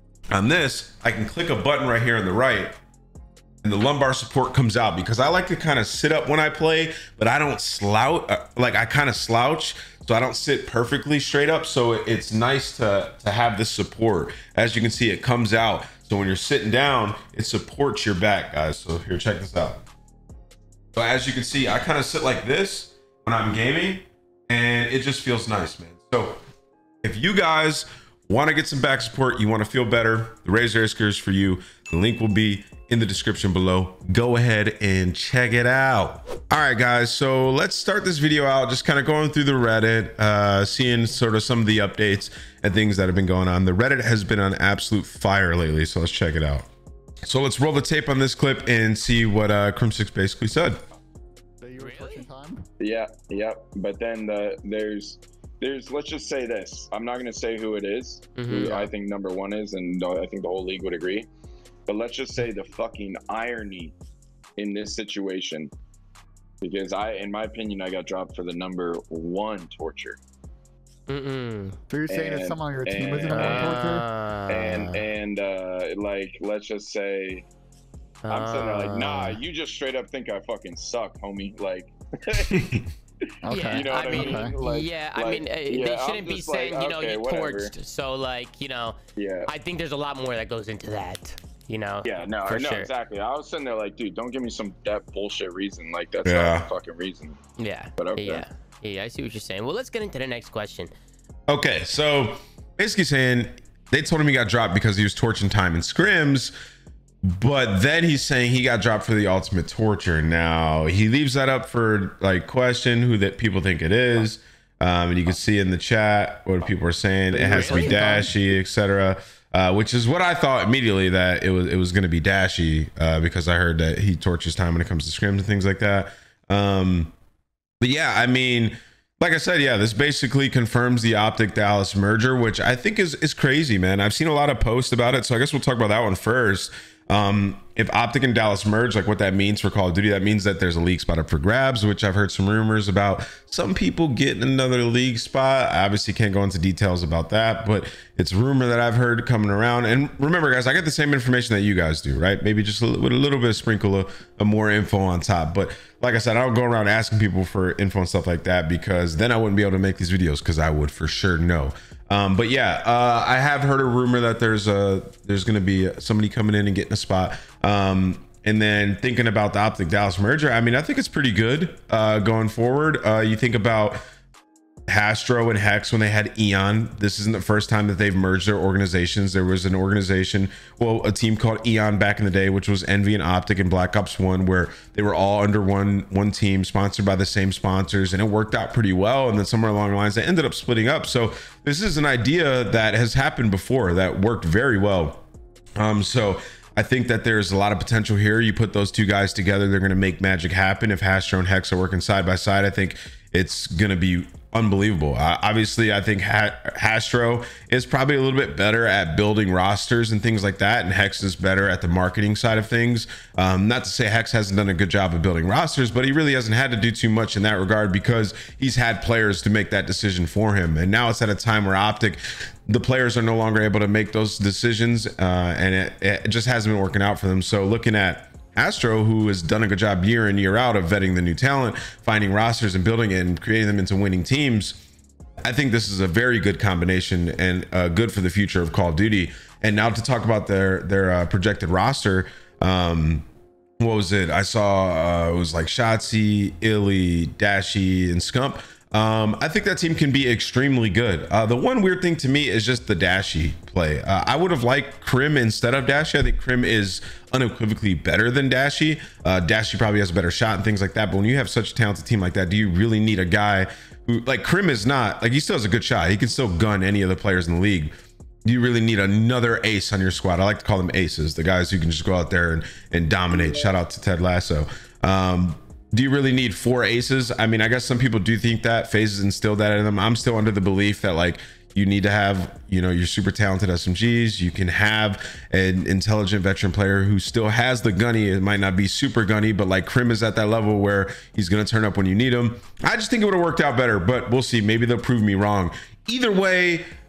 on this, I can click a button right here on the right and the lumbar support comes out because I like to kind of sit up when I play, but I don't slouch. Uh, like I kind of slouch, so I don't sit perfectly straight up. So it's nice to to have this support. As you can see, it comes out. So when you're sitting down, it supports your back, guys. So here, check this out. So as you can see, I kind of sit like this when I'm gaming and it just feels nice, man. So if you guys want to get some back support, you want to feel better, the Razer Iskur is for you. The link will be in the description below. Go ahead and check it out. All right, guys. So let's start this video out just kind of going through the Reddit, uh, seeing sort of some of the updates and things that have been going on. The Reddit has been on absolute fire lately. So let's check it out. So let's roll the tape on this clip and see what uh, Six basically said. Yeah, yeah. But then the, there's there's let's just say this. I'm not gonna say who it is, Mm-hmm. who I think number one is, and I think the whole league would agree. But let's just say the fucking irony in this situation, because I, in my opinion, I got dropped for the number one torture. Mm-mm. So you're saying And- if someone on your team was in and- a one torture? Ah. and and uh like let's just say I'm sitting there like, nah, Ah. you just straight up think I fucking suck, homie. Like, Okay. Yeah, You know what I I mean, mean? Like- yeah, I mean, uh, yeah, they shouldn't be just like, saying, you know, okay, you whatever. torched. So, like, you know, yeah. I think there's a lot more that goes into that. You know. Yeah, no, for no, sure. exactly. I was sitting there like, dude, don't give me some that bullshit reason. Like that's Yeah. not a fucking reason. Yeah. But okay. Yeah. Yeah. I see what you're saying. Well, let's get into the next question. Okay, so basically saying they told him he got dropped because he was torching time in scrims, but then he's saying he got dropped for the ultimate torture. Now he leaves that up for like question who that people think it is. Um, and you can see in the chat what people are saying. It has to be Dashy, etc. Uh, which is what I thought immediately that it was it was going to be Dashy uh, because I heard that he tortures time when it comes to scrims and things like that. Um, but yeah, I mean, like I said, yeah, this basically confirms the Optic Dallas merger, which I think is is crazy, man. I've seen a lot of posts about it, so I guess we'll talk about that one first. Um, if Optic and Dallas merge, like what that means for Call of Duty, that means that there's a league spot up for grabs, which I've heard some rumors about some people getting another league spot. I obviously can't go into details about that, but it's rumor that I've heard coming around. And remember, guys, I get the same information that you guys do, right? Maybe just a, with a little bit of sprinkle of, of more info on top. But like I said, I don't go around asking people for info and stuff like that because then I wouldn't be able to make these videos because I would for sure know. Um, but yeah, uh, I have heard a rumor that there's a there's going to be somebody coming in and getting a spot. Um, and then thinking about the Optic Dallas merger, I mean, I think it's pretty good uh, going forward. Uh, you think about Hastr0 and H3CZ when they had Eon. This isn't the first time that they've merged their organizations. There was an organization, well, a team called Eon back in the day, which was Envy and Optic and Black Ops One, where they were all under one one team, sponsored by the same sponsors, and it worked out pretty well. And then somewhere along the lines, they ended up splitting up. So this is an idea that has happened before that worked very well. Um, so I think that there's a lot of potential here. You put those two guys together, they're going to make magic happen. If Hastr0 and H3CZ are working side by side, I think it's gonna be unbelievable. Obviously, I think ha- Hastr0 is probably a little bit better at building rosters and things like that, and H3CZ is better at the marketing side of things. Um, not to say H3CZ hasn't done a good job of building rosters, but he really hasn't had to do too much in that regard because he's had players to make that decision for him. And now it's at a time where Optic, the players are no longer able to make those decisions, uh, and it, it just hasn't been working out for them. So looking at Astro, who has done a good job year in, year out of vetting the new talent, finding rosters and building it and creating them into winning teams. I think this is a very good combination and uh, good for the future of Call of Duty. And now to talk about their their uh, projected roster, um, what was it? I saw uh, it was like Shotzzy, iLLeY, Dashy, and Scump. Um, I think that team can be extremely good. Uh, the one weird thing to me is just the Dashy play. Uh, I would have liked Crim instead of Dashy. I think Crim is unequivocally better than Dashy. Uh, Dashy probably has a better shot and things like that. But when you have such a talented team like that, do you really need a guy who, like Crim is not like he still has a good shot. He can still gun any of the players in the league. You really need another ace on your squad? I like to call them aces, the guys who can just go out there and, and dominate. Shout out to Ted Lasso. Um, do you really need four aces? I mean, I guess some people do think that FaZe's instilled that in them. I'm still under the belief that like you need to have, you know, your super talented SMGs. You can have an intelligent veteran player who still has the gunny. It might not be super gunny, but like Crim is at that level where he's going to turn up when you need him. I just think it would have worked out better, but we'll see. Maybe they'll prove me wrong. Either way,